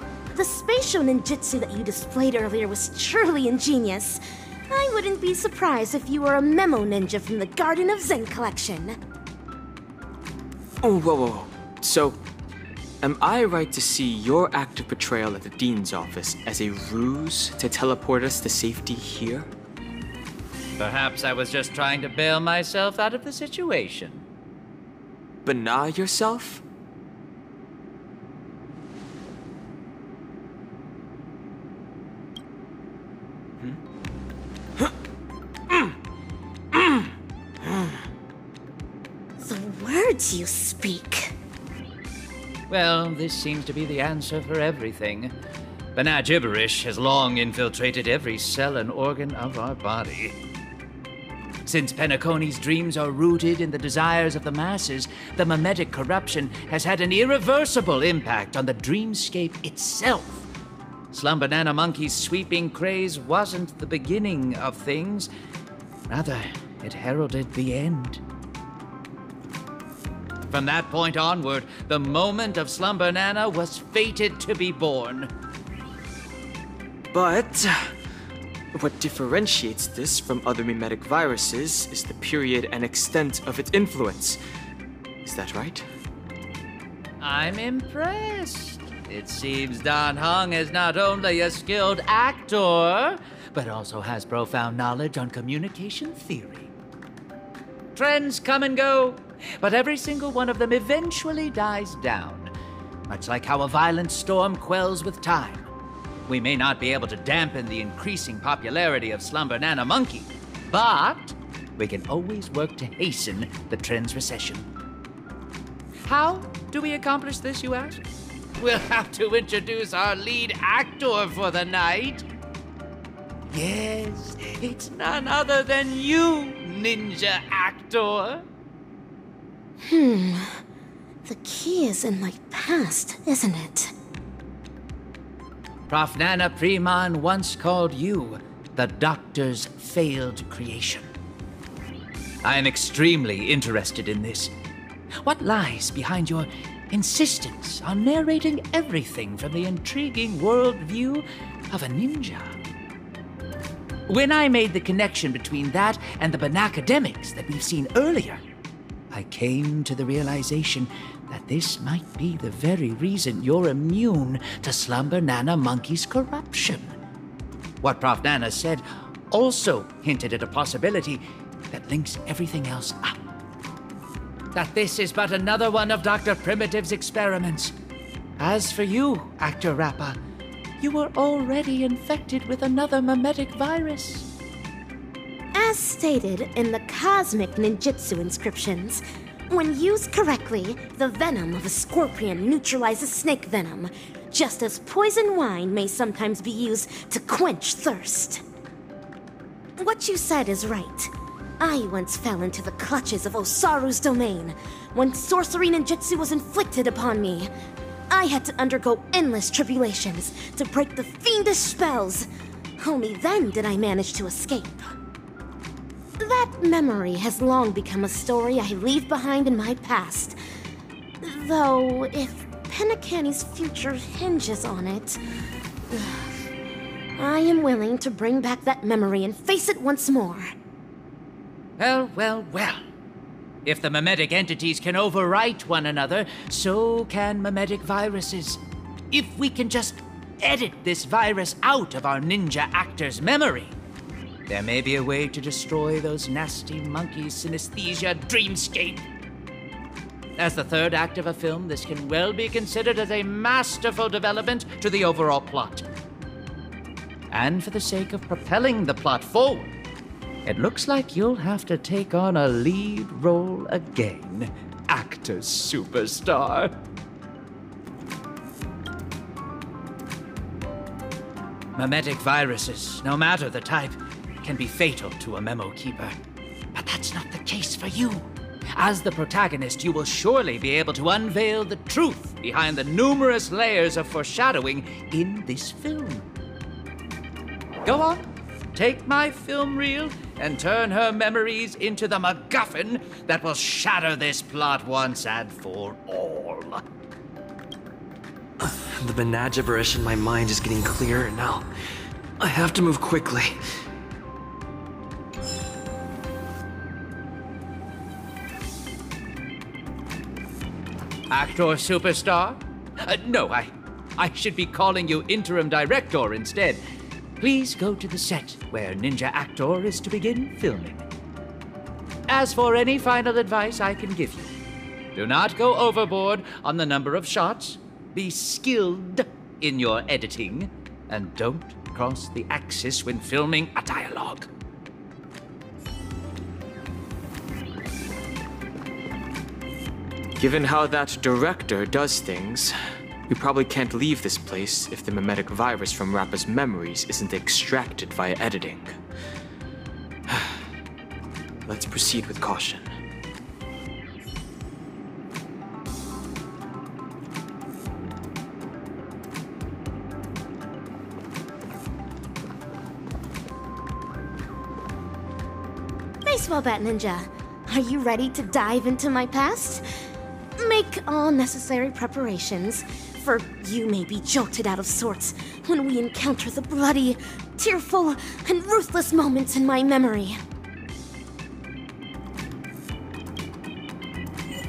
The spatial ninjutsu that you displayed earlier was truly ingenious. I wouldn't be surprised if you were a memo ninja from the Garden of Recollection. Oh, whoa, whoa, whoa. So, am I right to see your act of betrayal at the Dean's office as a ruse to teleport us to safety here? Perhaps I was just trying to bail myself out of the situation. Bana yourself? Words you speak. Well, this seems to be the answer for everything. Bana gibberish has long infiltrated every cell and organ of our body. Since Penacony's dreams are rooted in the desires of the masses, the mimetic corruption has had an irreversible impact on the dreamscape itself. Slum Banana Monkey's sweeping craze wasn't the beginning of things, rather, it heralded the end. From that point onward, the moment of Slumber Banana was fated to be born. But what differentiates this from other mimetic viruses is the period and extent of its influence. Is that right? I'm impressed. It seems Dan Heng is not only a skilled actor, but also has profound knowledge on communication theory. Trends come and go, but every single one of them eventually dies down, much like how a violent storm quells with time. We may not be able to dampen the increasing popularity of Slumber Nana Monkey, but we can always work to hasten the trend's recession. How do we accomplish this, you ask? We'll have to introduce our lead actor for the night. Yes, it's none other than you, ninja actor. Hmm. The key is in my past, isn't it? Prof. Nana Preman once called you the Doctor's failed creation. I am extremely interested in this. What lies behind your insistence on narrating everything from the intriguing worldview of a ninja? When I made the connection between that and the Banacademics that we've seen earlier, I came to the realization that this might be the very reason you're immune to Slumber Nana Monkey's corruption. What Prof Nana said also hinted at a possibility that links everything else up. That this is but another one of Dr. Primitive's experiments. As for you, Actor Rappa, you were already infected with another mimetic virus. As stated in the cosmic ninjutsu inscriptions, when used correctly, the venom of a scorpion neutralizes snake venom, just as poison wine may sometimes be used to quench thirst. What you said is right. I once fell into the clutches of Osaru's domain when sorcery ninjutsu was inflicted upon me. I had to undergo endless tribulations to break the fiendish spells. Only then did I manage to escape. That memory has long become a story I leave behind in my past. Though, if Penacony's future hinges on it, I am willing to bring back that memory and face it once more. Well, well, well. If the memetic entities can overwrite one another, so can memetic viruses. If we can just edit this virus out of our ninja actor's memory, there may be a way to destroy those nasty monkeys' synesthesia dreamscape. As the third act of a film, this can well be considered as a masterful development to the overall plot. And for the sake of propelling the plot forward, it looks like you'll have to take on a lead role again, actor superstar. Mimetic viruses, no matter the type, can be fatal to a memo keeper. But that's not the case for you. As the protagonist, you will surely be able to unveil the truth behind the numerous layers of foreshadowing in this film. Go on, take my film reel and turn her memories into the MacGuffin that will shatter this plot once and for all. The Menagiberish in my mind is getting clearer now. I have to move quickly. Actor superstar? Uh, no, I, I should be calling you interim director instead. Please go to the set where Ninja Actor is to begin filming. As for any final advice I can give you, do not go overboard on the number of shots, be skilled in your editing, and don't cross the axis when filming a dialogue. Given how that director does things, we probably can't leave this place if the mimetic virus from Rappa's memories isn't extracted via editing. Let's proceed with caution. Nice Baseball bat ninja, are you ready to dive into my past? Make all necessary preparations, for you may be jolted out of sorts when we encounter the bloody, tearful, and ruthless moments in my memory.